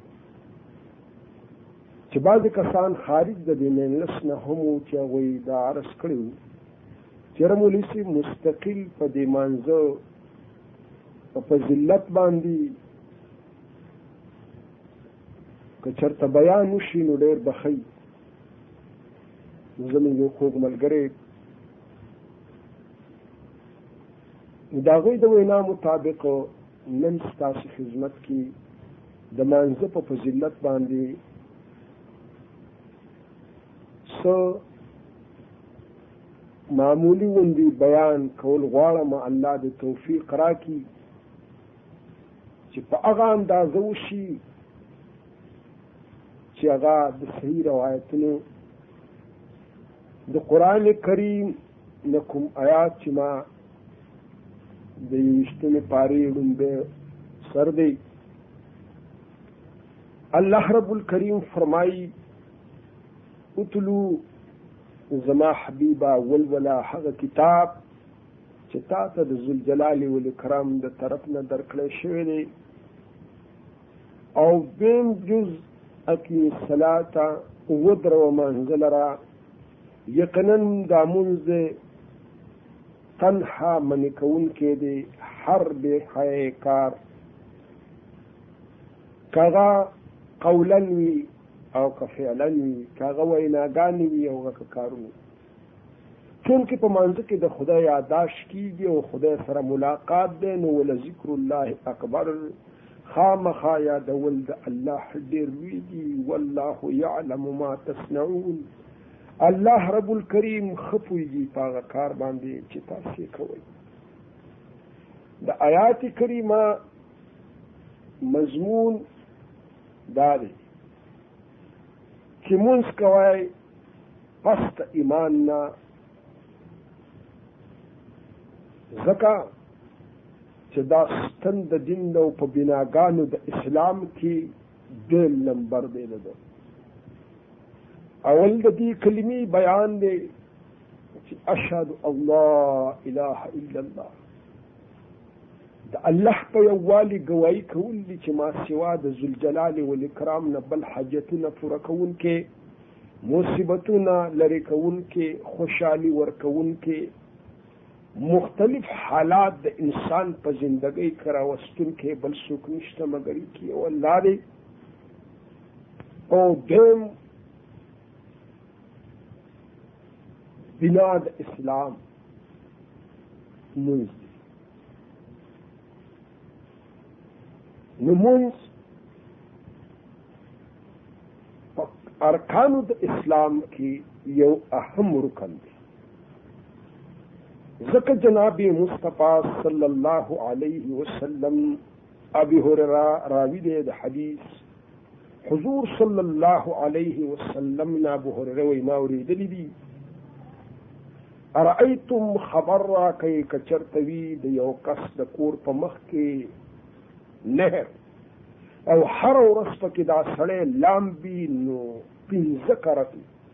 چې بعضې کسان خارج د دې مجلس نه هم وو چې هغوی دا عرض کړی وو چې رمولي صاحب مستقل په دې مانځه په فضیلت باندې که چېرته بیان وشي نو ډېر بخښي زموږ یو خوږ ملګری د هغوی د وینا مطابق نن ستاسو خدمت کې د مانزه په فضیلت باندې څه معمولی غوندې بیان کول غواړم الله د توفیق راکړي چې په هغه اندازه وشي چې هغه د صحیح روایتونو د قران کریم نه کوم آیات چې ما د یوشتمې پارې ړومبه سر دی الله رب الکریم فرمایي اتلو زما حبیبا ولولا هغه کتاب چې تا ته د ذوالجلال والاکرام د طرف نه درکړی شوی دی او دیم جز اقیم الصلاه ودرو منزل را یقینا د مونږ دی تنها منی کون کې دی هر بے حیا کار کغا قولا وی او که فعلا وی کغا ویناګانی وی او که کارونه چون کې په مانځ کې د خدای یاداش کیږي او خدای سره ملاقات دی نو ول ذکر الله اکبر خامخا یادول د الله ډیر وی دی والله یعلم ما تصنعون الله رب الکریم خپویږي پاغه کار باندې چې تاسو کوي د آیات کریمه مضمون دا دی چې مونږ کوی پست ایمان نه ځکه چې دا ستن د دین نو په بناګانو د اسلام کې دیم نمبر دی نه ده اول د دې کلمې بیان دی چې اشهد الله اله الا الله د الله په یووالي ګواهي کول دي چې ما سوا د ذوالجلال والاکرام نه بل حاجتونه پوره کوونکی مصیبتونه لرې کوونکې، خوشحالي ورکوونکې، مختلف حالات د انسان په زندګۍ کې راوستونکې بل څوک نشته مګر یې یو الله دی او دویم بنا د اسلام مونځ نمونز ارکانو د اسلام کې یو اهم رکن دی ځکه جناب مصطفی صلی الله علیه وسلم ابي هريره راوي دی د حدیث حضور صلی الله علیه وسلم نه ابو هريره وینا اورېدلې دي ارایتم خبر راکئ که چرته وي د یو کس د کور په مخ کې نهر او هر ورځ پکې دا سړی لامبي نو پنځه کرتي